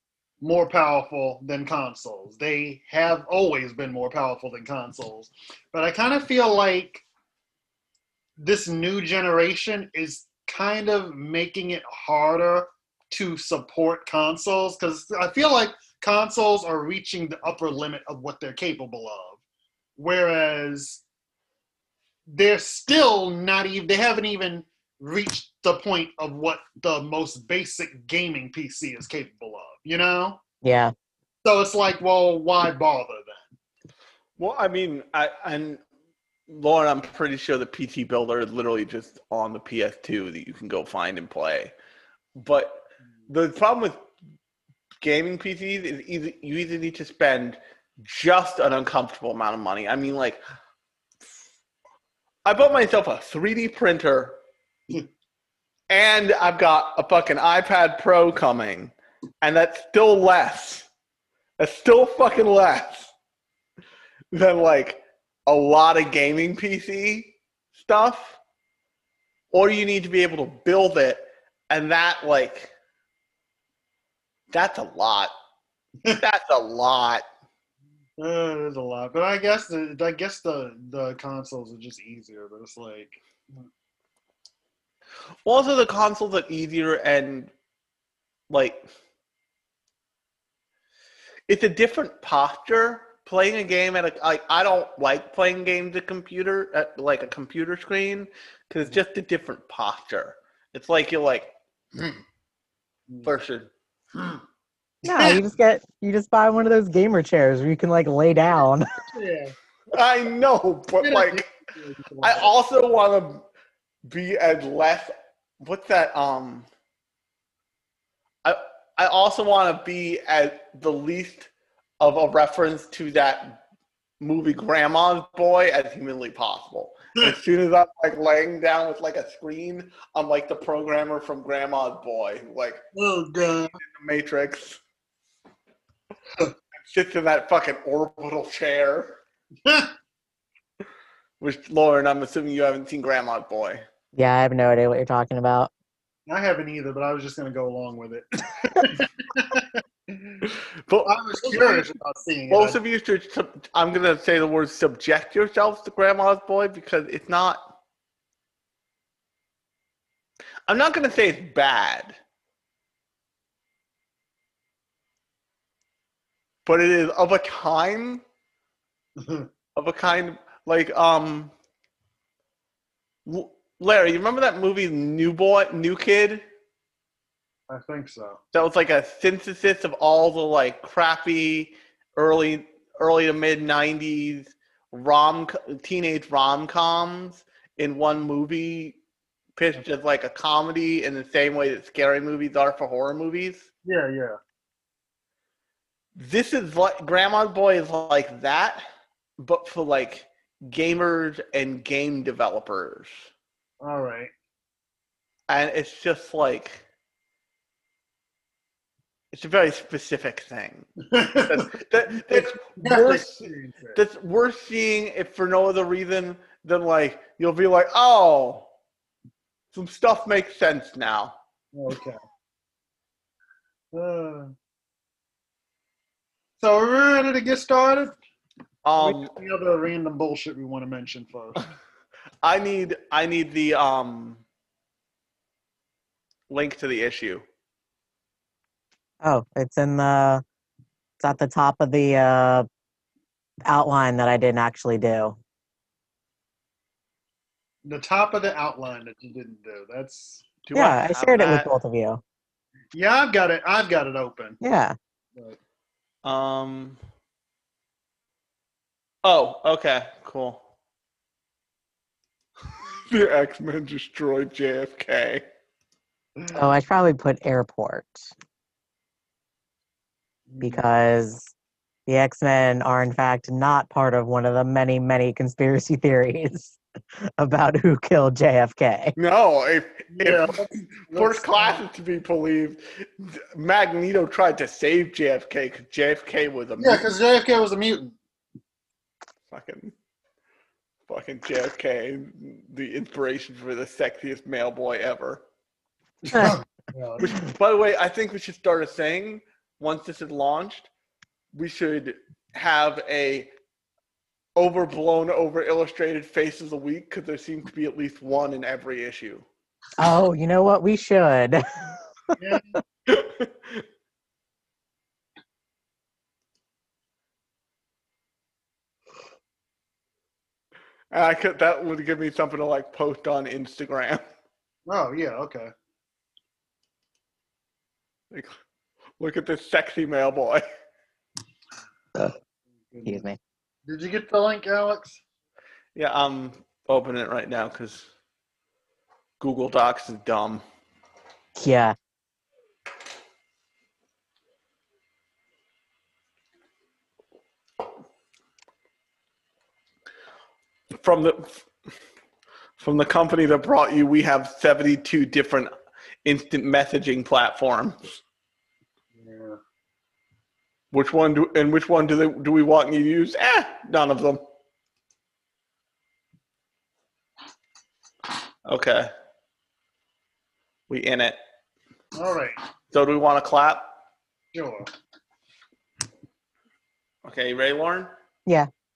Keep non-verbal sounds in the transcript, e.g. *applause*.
more powerful than consoles. They have always been more powerful than consoles, but I kind of feel like this new generation is kind of making it harder to support consoles because I feel like consoles are reaching the upper limit of what they're capable of, whereas they're still not even they haven't even reached the point of what the most basic gaming PC is capable of, you know? Yeah. So it's like, well, why bother then? Well, I mean, I and Lauren, I'm pretty sure the PT Builder is literally just on the PS2 that you can go find and play. But the problem with gaming PCs is either you either need to spend just an uncomfortable amount of money. I mean, like, I bought myself a 3D printer, and I've got a fucking iPad Pro coming, and that's still less. That's still fucking less than like a lot of gaming PC stuff, or you need to be able to build it, and that like that's a lot. *laughs* That's a lot. Uh, there's a lot, but I guess the I guess the the consoles are just easier. But it's like, Also, the consoles are easier and like it's a different posture playing a game at a like I don't like playing games at computer at like a computer screen because it's just a different posture. It's like you're like hmm, versus. No, you just get you just buy one of those gamer chairs where you can like lay down. yeah. *laughs* I know, but like I also want to be as less. What's that? Um, I I also want to be at the least of a reference to that movie Grandma's Boy as humanly possible. As soon as I'm like laying down with like a screen, I'm like the programmer from Grandma's Boy, like oh god. the Matrix. Sits in that fucking orbital chair. *laughs* Which Lauren, I'm assuming you haven't seen Grandma's Boy. yeah, I have no idea what you're talking about. I haven't either, but I was just gonna go along with it. *laughs* But I was curious about seeing most it. of you should. I'm gonna say the word subject yourselves to Grandma's Boy because it's not. I'm not gonna say it's bad, but it is of a kind of a kind like um. Larry, you remember that movie New Boy, New Kid? I think so. that was like a synthesis of all the like crappy early early to mid 90s rom teenage rom-coms in one movie pitched as like a comedy in the same way that scary movies are for horror movies Yeah, yeah. this is like grandma's boy is like that but for like gamers and game developers All right. and it's just like it's a very specific thing that's, *laughs* that, that's You have to worth that's worth seeing if for no other reason than like you'll be like, oh, some stuff makes sense now. Okay. Uh, so are we ready to get started? Um, Any other random bullshit we want to mention first? *laughs* I need I need the um link to the issue. Oh, it's in the. It's at the top of the uh, outline that I didn't actually do. The top of the outline that you didn't do. That's Do yeah, I, have shared it with that? both of you. yeah. I've got it. I've got it open. Yeah. But Um. Oh, okay, cool. *laughs* the X Men destroyed JFK. Oh, I probably put airport because the X Men are in fact not part of one of the many, many conspiracy *laughs* theories about who killed JFK. No, if, Yeah, if let's- *laughs* first class is to be believed, Magneto tried to save JFK because JFK was a Yeah, because JFK was a mutant. fucking fucking JFK, the inspiration for the sexiest male boy ever. *laughs* Which, by the way, I think we should start a saying once this is launched. We should have a overblown, over illustrated face of the week because there seems to be at least one in every issue. oh, you know what? We should. *laughs* *laughs* Yeah. I could that would give me something to like post on Instagram. Oh yeah. Okay. Like, look at this sexy male boy. *laughs* Excuse me. Did you get the link, Alex? Yeah, I'm opening it right now because Google Docs is dumb. Yeah. From the from the company that brought you, we have 72 different instant messaging platforms. Yeah. Which one do and which one do they do we want you to use? Eh, none of them. Okay. We in it. All right. So do we want to clap? Sure. Okay, you ready, Lauren? Yeah.